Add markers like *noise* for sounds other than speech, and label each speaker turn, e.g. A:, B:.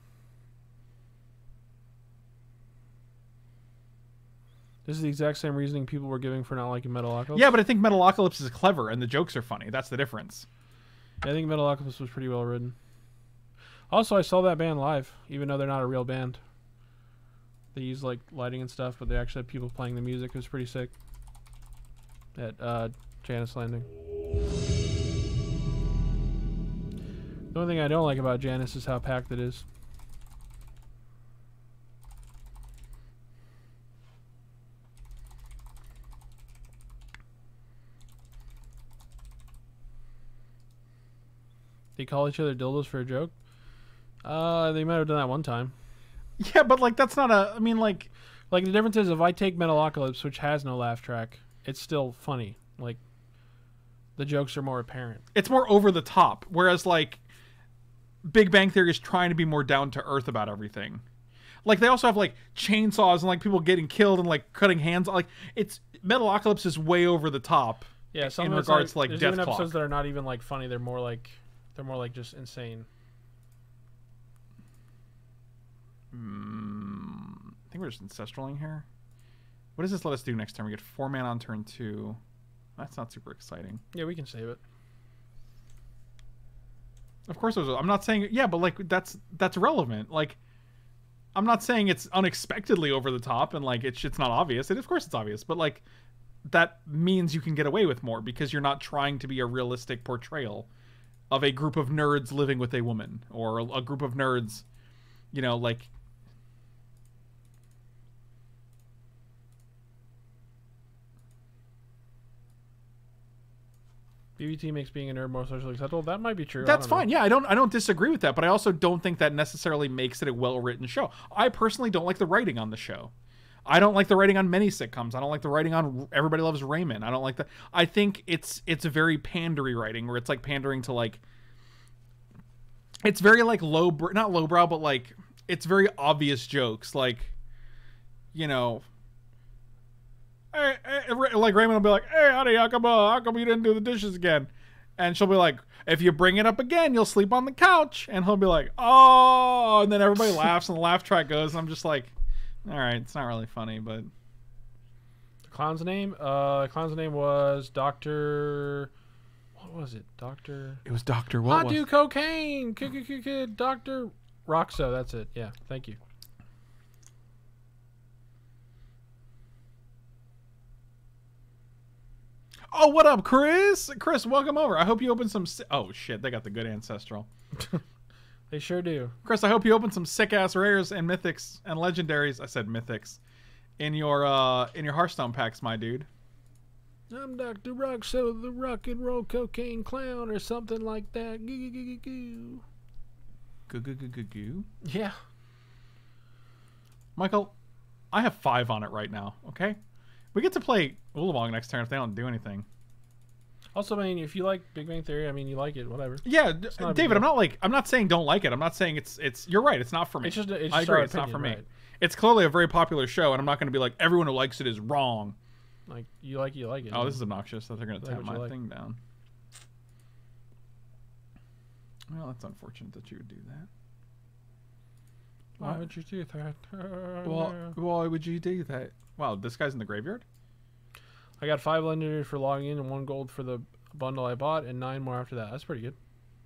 A: This is the exact same reasoning people were giving for not liking Metalocalypse.
B: Yeah, but I think Metalocalypse is clever and the jokes are funny. That's the difference.
A: I think Metalocalypse was pretty well written. Also, I saw that band live, even though they're not a real band. They use like lighting and stuff, but they actually had people playing the music. It was pretty sick. At uh, Jannus Landing. The only thing I don't like about Jannus is how packed it is. They call each other dildos for a joke. Uh, they might have done that one time.
B: Yeah, but like that's not a. I mean, like
A: Like the difference is if I take Metalocalypse, which has no laugh track, it's still funny. Like the jokes are more apparent.
B: it's more over the top. Whereas like Big Bang Theory is trying to be more down to earth about everything. Like they also have like chainsaws and like people getting killed and like cutting hands. Like it's Metalocalypse is way over the top.
A: Yeah, some
B: in regards to, like,
A: there's
B: Death
A: even
B: Clock.
A: episodes that are not even like funny. They're more like They're more like just insane.
B: Mm, I think we're just ancestraling here. What does this let us do next turn? We get four mana on turn two. That's not super exciting.
A: Yeah, we can save it.
B: Of course, was, I'm not saying yeah, but like that's that's relevant. Like, I'm not saying it's unexpectedly over the top and like it's it's not obvious. It of course it's obvious, but like that means you can get away with more because you're not trying to be a realistic portrayal of a group of nerds living with a woman or a, group of nerds, you know, like
A: BBT makes being a nerd more socially acceptable. That might be true.
B: That's
A: know.
B: fine. Yeah, I don't I don't disagree with that, but I also don't think that necessarily makes it a well-written show. I personally don't like the writing on the show. I don't like the writing on many sitcoms. I don't like the writing on Everybody Loves Raymond. I don't like the I think it's it's a very pandery writing where it's like pandering to like it's very like low not lowbrow but like it's very obvious jokes like you know eh, eh, hey, hey, like Raymond will be like, "Hey, honey, how come, uh, how come you didn't do the dishes again?" And she'll be like, "If you bring it up again, you'll sleep on the couch." And he'll be like, "Oh!" And then everybody laughs, and the laugh track goes. And I'm just like, "All right, it's not really funny, but
A: The clown's name? Uh, the clown's name was Doctor. What was it? Doctor.
B: it was Doctor
A: I do cocaine. Doctor Rockso. That's it. Yeah. Thank you.
B: Oh, what up, Chris? Chris, welcome over. I hope you opened some. Si- oh shit, they got the good ancestral. *laughs*
A: They sure do.
B: Chris, I hope you opened some sick ass rares and mythics and legendaries. I said mythics in your uh in your Hearthstone packs, my dude.
A: I'm Dr. Rockso, the rock and roll cocaine clown, or something like that. Goo, goo, goo, goo, goo.
B: Goo goo goo goo goo.
A: Yeah.
B: Michael, I have five on it right now. Okay, we get to play Ulamog next turn if they don't do anything.
A: Also, I mean, if you like Big Bang Theory, I mean, you like it, whatever.
B: Yeah, d-
A: not a big
B: David. I'm not like I'm not saying don't like it. I'm not saying it's it's. You're right. It's not for me.
A: It's just, it's
B: I
A: just
B: agree.
A: our
B: It's not for me.
A: right.
B: It's clearly a very popular show, and I'm not going to be like everyone who likes it is wrong.
A: Like, you like you like it.
B: Oh, this is obnoxious that they're going to tap my
A: like.
B: thing down. Well, that's unfortunate that you would do that.
A: Why
B: Why-
A: would you do that?
B: Well, why would you do that? Wow, this guy's in the graveyard.
A: I got five legendary for logging in and one gold for the bundle I bought, and nine more after that. That's pretty good.